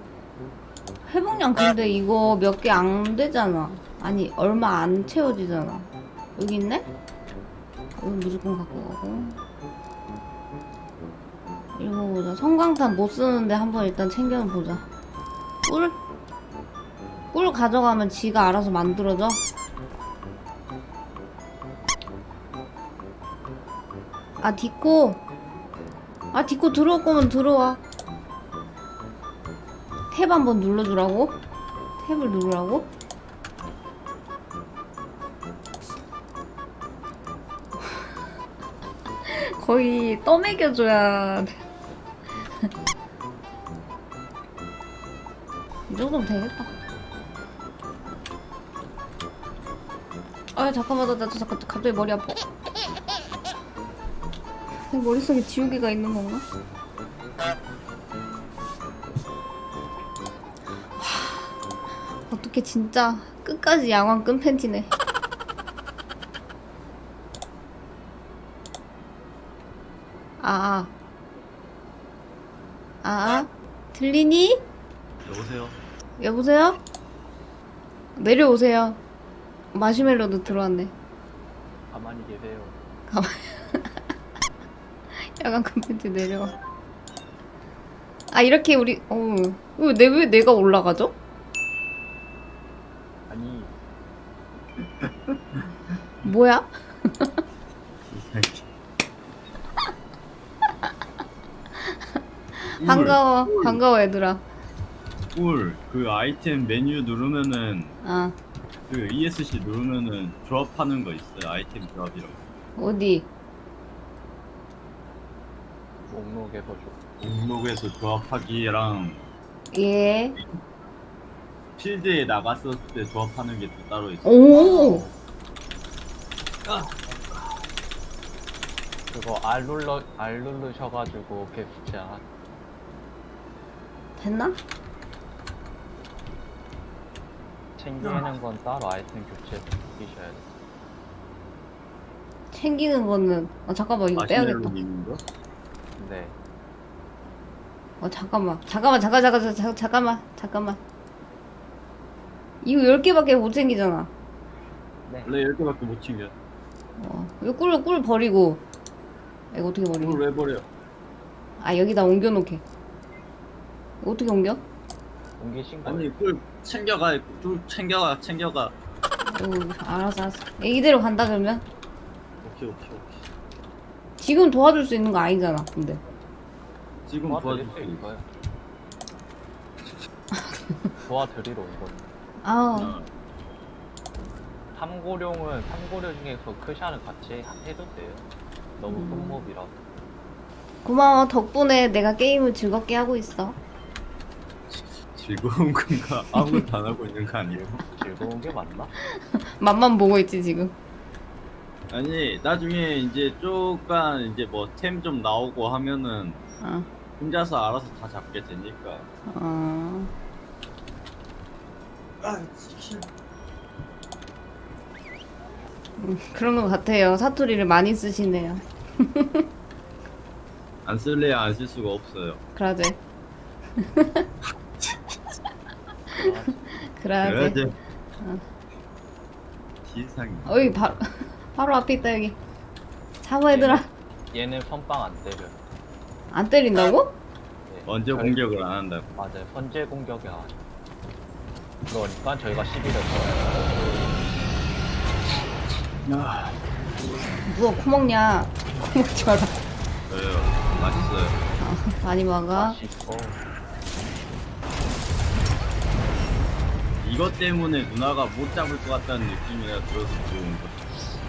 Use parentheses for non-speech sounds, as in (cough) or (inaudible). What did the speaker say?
회복량 근데 이거 몇 개 안 되잖아. 아니, 얼마 안 채워지잖아. 여기 있네? 이거 무조건 갖고 가고. 이거 보자. 성광탄 못 쓰는데 한번 일단 챙겨는 보자. 꿀? 꿀 가져가면 지가 알아서 만들어져? 아, 디코. 아, 디코 들어올 거면 들어와. 탭 한번 눌러주라고? 탭을 누르라고? (laughs) 거의 떠먹여줘야 돼. (laughs) 이 정도면 되겠다. 아 잠깐만 나, 나 잠깐 갑자기 머리 아파. 내 머릿속에 지우개가 있는 건가? 하, 어떻게 진짜 끝까지 양왕 끈 팬티네. 아, 아, 아, 들리니? 여보세요? 여보세요? 내려오세요. 마시멜로도 들어왔네. 가만히 계세요. 가만. 야간 컴퓨터 내려와. 아 이렇게 우리 어왜내 왜 내가 올라가죠? 아니, (laughs) 뭐야? (laughs) 반가워 반가워 얘들아. 꿀, 그 아이템 메뉴 누르면은 아 그 ESC 누르면은 조합하는 거 있어요. 아이템 조합이라고. 어디? 목록에서 줘. 목록에서 조합하기랑 예. 필드에 나갔었을 때 조합하는 게 또 따로 있어. 오. 그거 R 눌러 R 누르셔가지고 캡처. 됐나? 챙기는 건 따로 아이템 교체 끼셔야 돼. 챙기는 거는 아 잠깐만 이거 빼야겠다. 마시멜로님인가? 네. 어 잠깐만 잠깐만 잠깐 잠깐 잠깐 잠깐만 잠깐만. 이거 10개밖에 못 챙기잖아. 원래 10개밖에 못 챙겨. 어, 이거 꿀, 꿀 버리고. 아, 이거 어떻게 버리냐? 꿀왜 버려? 아, 여기다 옮겨놓게. 이거 어떻게 옮겨? 옮기신 거예요? 아니 꿀 챙겨가, 꿀 챙겨가, 챙겨가. 어, 알았어, 알았어. 이대로 간다, 그러면? 오케이, 오케이. 지금 도와줄 수 있는 거 아니잖아, 근데. 지금 도와드릴 수수 있어. 있어요. 도와드리러 온 건. 아, 어. 삼고룡은 삼고룡 중에서 크샤는 같이 해도 돼요. 너무 음. 큰 몹이라. 고마워. 덕분에 내가 게임을 즐겁게 하고 있어. 즐거운 건가? 아무것도 안 하고 있는 거 아니에요? 즐거운 게 맞나? (laughs) 맛만 보고 있지, 지금. 아니 나중에 이제 조금 이제 뭐 템 좀 나오고 하면은 어, 혼자서 알아서 다 잡게 되니까. 어. 음, 그런 것 같아요. 사투리를 많이 쓰시네요. (laughs) 안 쓸래야 안 쓸 수가 없어요. 그러지. 그래야지. 그래야지. 어. 기상이. 어이, 바, 바로 앞에 있다, 여기. 잡아, 얘들아. 얘는 선빵 안 때려. 안 때린다고? 네. 먼저 저희- 공격을 안 한다고. 맞아요. 선제 공격이 아니에요. 그러니까 저희가 11을 써요. 아, 누가 코 먹냐? 코 먹지 마라. 저요. 맛있어요. 아, 많이 먹어. 맛있어. 이것 때문에 누나가 못 잡을 것 같다는 느낌이 내가 들어서 좋은 거.